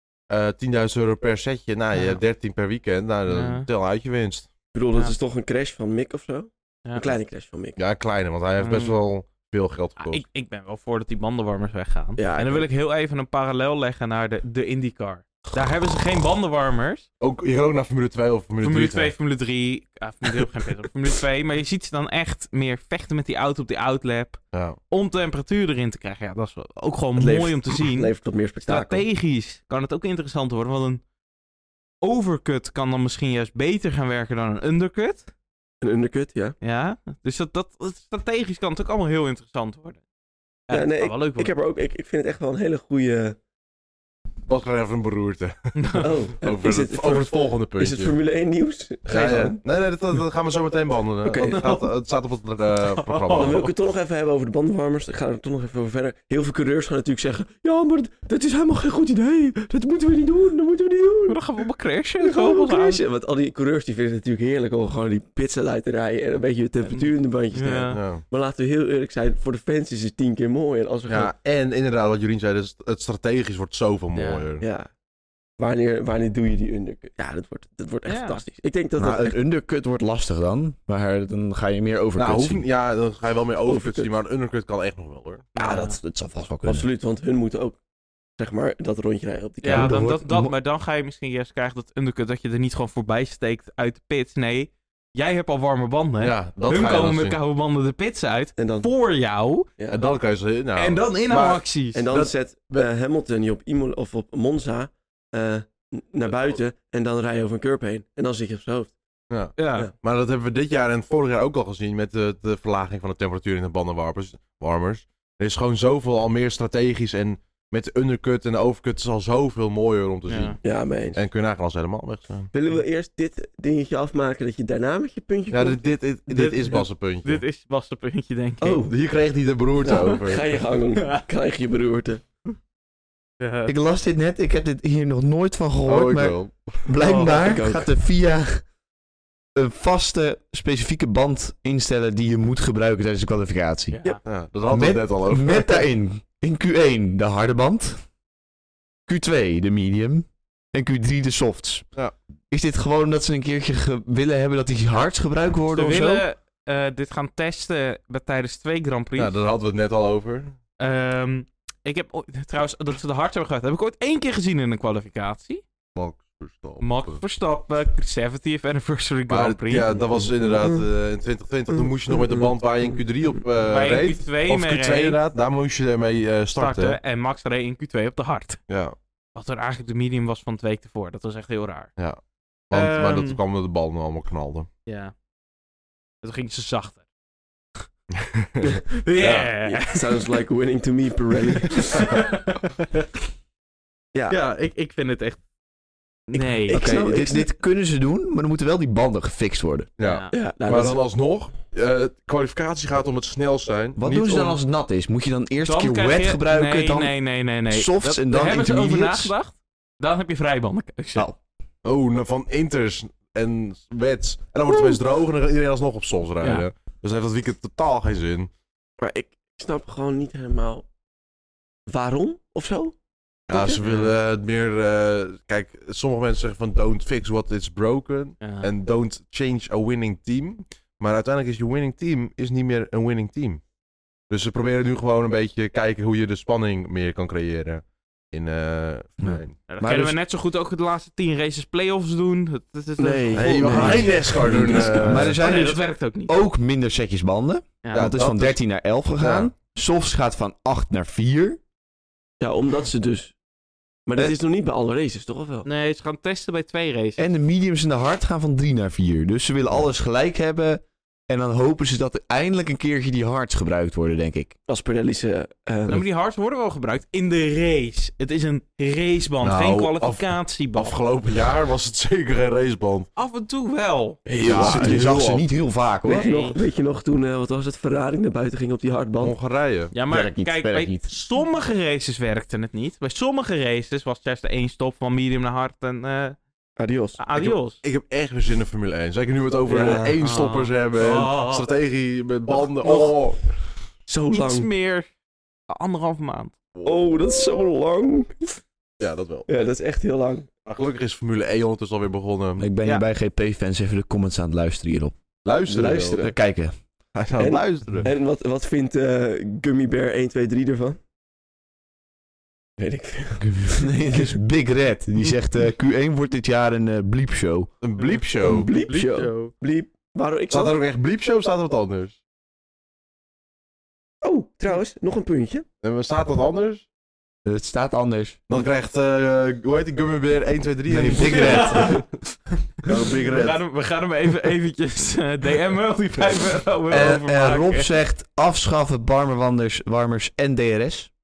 eh 10.000 euro per setje. Nou, je Ja. hebt 13 per weekend, nou, dan Ja. tel uit je winst. Ik bedoel, dat Ja. is toch een crash van Mick of zo? Ja. Een kleine crash van Mick. Ja, kleine, want hij heeft best Hmm. wel veel geld Ah, gekost. ik, ik ben wel voor dat die bandenwarmers weggaan. Ja, en ik dan wil ook. ik heel even een parallel leggen naar de, de IndyCar. Daar hebben ze geen bandenwarmers. Ook, je gaat ook naar Formule 2 of Formule, Formule 3. 2, Formule 3. Ah, Formule 3 op geen pit op. Formule 2. Maar je ziet ze dan echt meer vechten met die auto op die outlap. Ja. Om temperatuur erin te krijgen. Ja, dat is wel- ook gewoon Het mooi levert- om te Het zien. levert wat meer spektakel. Strategisch kan het ook interessant worden. Want een overcut kan dan misschien juist beter gaan werken dan een undercut. Een undercut, ja. Ja. Dus dat, dat, dat strategisch kan het ook allemaal heel interessant worden. Ja, Ja, dat nee, kan wel leuk Ik, worden. heb er ook, ik, ik vind het echt wel een hele goede... Was gewoon even een beroerte. Oh, Over, het, over het volgende Is puntje. het Formule 1 nieuws? Ga je Ja, ja. gang. Nee, nee, dat, dat gaan we zo meteen behandelen. Oké. Want het, gaat- het staat op het eh, Oh. Dan wil programma. ik het toch nog even hebben over de bandenwarmers. Ik ga er toch nog even over verder. Heel veel coureurs gaan natuurlijk zeggen... Ja, maar dat- dat is helemaal geen goed idee. Dat moeten we niet doen. Dat moeten we niet doen. Maar dan gaan we op een crashen. Dan gaan we Gewoon gaan. wel crashen. Want al die coureurs die vinden het natuurlijk heerlijk om gewoon die pitsen uit te rijden en een beetje de temperatuur in de bandjes te Ja. hebben. Ja. Maar laten we heel eerlijk zijn, voor de fans is het tien keer mooier als we gaan. Ja, en inderdaad, wat Jorien zei, dus het strategisch wordt zoveel Ja. mooier. Ja. Wanneer, wanneer doe je die undercut? Ja, dat wordt, dat wordt echt Ja. fantastisch. Ik denk dat Nou, dat echt... een undercut wordt lastig dan. Maar dan ga je meer overcut Nou, hoef, zien. ja, dan ga je wel meer overcut Overcut. zien, maar een undercut kan echt nog wel hoor. Ja, dat, dat zal vast wel kunnen. Absoluut, want hun moeten ook, zeg maar, dat rondje rijden op die Ja, kant. dat dan, wordt- dat, dat, maar dan ga je misschien juist krijgen dat undercut dat je er niet gewoon voorbij steekt uit de pit. Nee, jij hebt al warme banden. hè? Ja, dat Hun ga je dan komen met zien. koude banden de pits uit En dan, voor jou ja. En dan kan je ze... Nou, en dan inhaalacties. en dan dat- zet eh, Hamilton je op, Imola, of op Monza eh, n- naar buiten en dan rij je over een curb heen. En dan zit je op zijn hoofd. ja. Ja. Ja. Maar dat hebben we dit jaar en vorig jaar ook al gezien met de, de verlaging van de temperatuur in de bandenwarmers. Warmers. Er is gewoon zoveel al meer strategisch en met de undercut en de overcut is al zoveel mooier om te zien. Ja. Ja, mee eens. En kun je nagaan als ze helemaal weg zijn. Eh, Willen we eerst dit dingetje afmaken, dat je daarna met je puntje Ja, komt? dit, dit, dit, dit Dit- is Bas een puntje. Dit is was het puntje, denk ik. Oh, Hier kreeg hij de beroerte Nou, over. Ga je gang, Ja. krijg je beroerte. Ja. Ik las dit net, ik heb dit hier nog nooit van gehoord, Oh, ik maar wel. Oh, blijkbaar ik ook. gaat de FIA een vaste, specifieke band instellen die je moet gebruiken tijdens de kwalificatie. Ja. Ja, dat hadden we het net al over. Met daarin, in Q1 de harde band, Q2 de medium en Q3 de softs. Ja. Is dit gewoon omdat ze een keertje ge- willen hebben dat die hard gebruikt Ze worden of zo? willen eh, dit gaan testen bij, tijdens twee Grand Prix. Ja, daar hadden we het net al over. Ehm, ik heb ooit- trouwens, dat ze de hard hebben gehad, heb ik ooit één keer gezien in een kwalificatie. Max Verstappen. Max Verstappen, 70th Anniversary Maar Grand Prix. Mm. Ja, dat was inderdaad eh, in 2020. Toen moest je nog met de band waar je in Q3 op eh, Waar je in reed. Q2 Of mee Q2 reed. inderdaad, daar moest je mee eh, starten. starten en Max reed in Q2 op de hard. Ja, Wat er eigenlijk de medium was van twee week tevoren. Dat was echt heel raar. want, maar dat Ehm. kwam omdat de bal allemaal knalde. Ja. Toen ging ze zachter. Yeah. sounds like winning to me, Pirelli. ja, Ja. ik, ik vind het echt... Nee. ik- Oké, snap- ik dit, snap- dit kunnen ze doen, maar dan moeten wel die banden gefixt worden. ja. ja, nou, Maar dat- dan alsnog, eh, kwalificatie gaat om het snel zijn. Wat niet doen ze dan om- als het nat is? Moet je dan eerst Dan een keer krijg wet je- gebruiken, nee, dan Nee, nee, nee, nee. softs Dat- en dan daar hebben ze over intermediates? nagedacht. Dan heb je vrijbandenkeuze. Nou, Oh, nou, van inters en wets. En dan wordt het opeens droog en dan gaat iedereen alsnog op sols rijden. Ja. Dus dan heeft dat weekend totaal geen zin. maar ik snap gewoon niet helemaal waarom of zo. Ja, ze willen eh, het meer... eh, kijk, sommige mensen zeggen van don't fix what is broken. Nou, Ja. En don't change a winning team. Maar uiteindelijk is je winning team is niet meer een winning team. Dus ze proberen nu gewoon een beetje kijken hoe je de spanning meer kan creëren. In, eh, nee. Nou, dan Maar kunnen dus- we net zo goed ook de laatste tien races playoffs doen. Het, het, het- Nee. het- Nee, we gaan geen NASCAR doen. eh. maar er zijn Oh, nee, dus dat werkt ook niet. ook minder setjes banden. Ja. dat is dat van is- 13 naar 11 gegaan. Softs gaat van 8 naar 4. Ja, omdat ze dus... Maar dat Eh. is nog niet bij alle races, toch? Of wel? Nee, ze gaan testen bij twee races. En de mediums en de hard gaan van 3 naar 4. Dus ze willen alles gelijk hebben. En dan hopen ze dat er eindelijk een keertje die hards gebruikt worden, denk ik. Als Pernellice... eh, Nou, maar die hards worden wel gebruikt in de race. Het is een raceband, Nou, geen af- kwalificatieband. Af, Afgelopen jaar was het zeker een raceband. en toe wel. Ja, Dus je zag ze heel niet heel vaak hoor. Weet je, Nee. nog, weet je nog toen, eh, wat was het, Ferrari naar buiten ging op die hardband? Oh, Hongarije. Ja, maar Werkt niet, kijk, werkt bij niet. sommige races werkte het niet. Bij sommige races was juist de één stop van medium naar hard en eh, Adios. adios. Ik heb echt weer zin in Formule 1. Zeker nu we het over Ja. eh, eenstoppers Ah. hebben. en Ah. Strategie met banden. Och, och. Oh. Zo Iets lang. meer anderhalf maand. Oh, dat is zo lang. Ja, dat wel. Ja, dat is echt heel lang. Maar gelukkig is Formule 1 ondertussen alweer begonnen. Ik ben Ja. hier bij GP-fans even de comments aan het luisteren hierop. Luisteren. Luisteren. Eh, Kijken. Hij zou En- luisteren. En wat, wat vindt eh Gummy Bear 1, 2, 3 ervan? Weet ik veel. nee, dit is Big Red. Die zegt eh, Q1 wordt dit jaar een eh bliepshow. Een bliepshow. Een bliepshow. Bliep. Waarom ik Staat zat... er ook echt bliepshow of staat er wat anders? Oh, trouwens, nog een puntje. En staat dat anders? Het staat anders. Dan krijgt, eh hoe heet die Gummy Bear 1, 2, 3 Nee, en die Big Red. Oh, Big We Red. gaan hem, we gaan hem even eventjes eh, DM'en, die 5 euro weer En, en overmaken. Eh, Rob zegt afschaffen barmerwanders, warmers en DRS.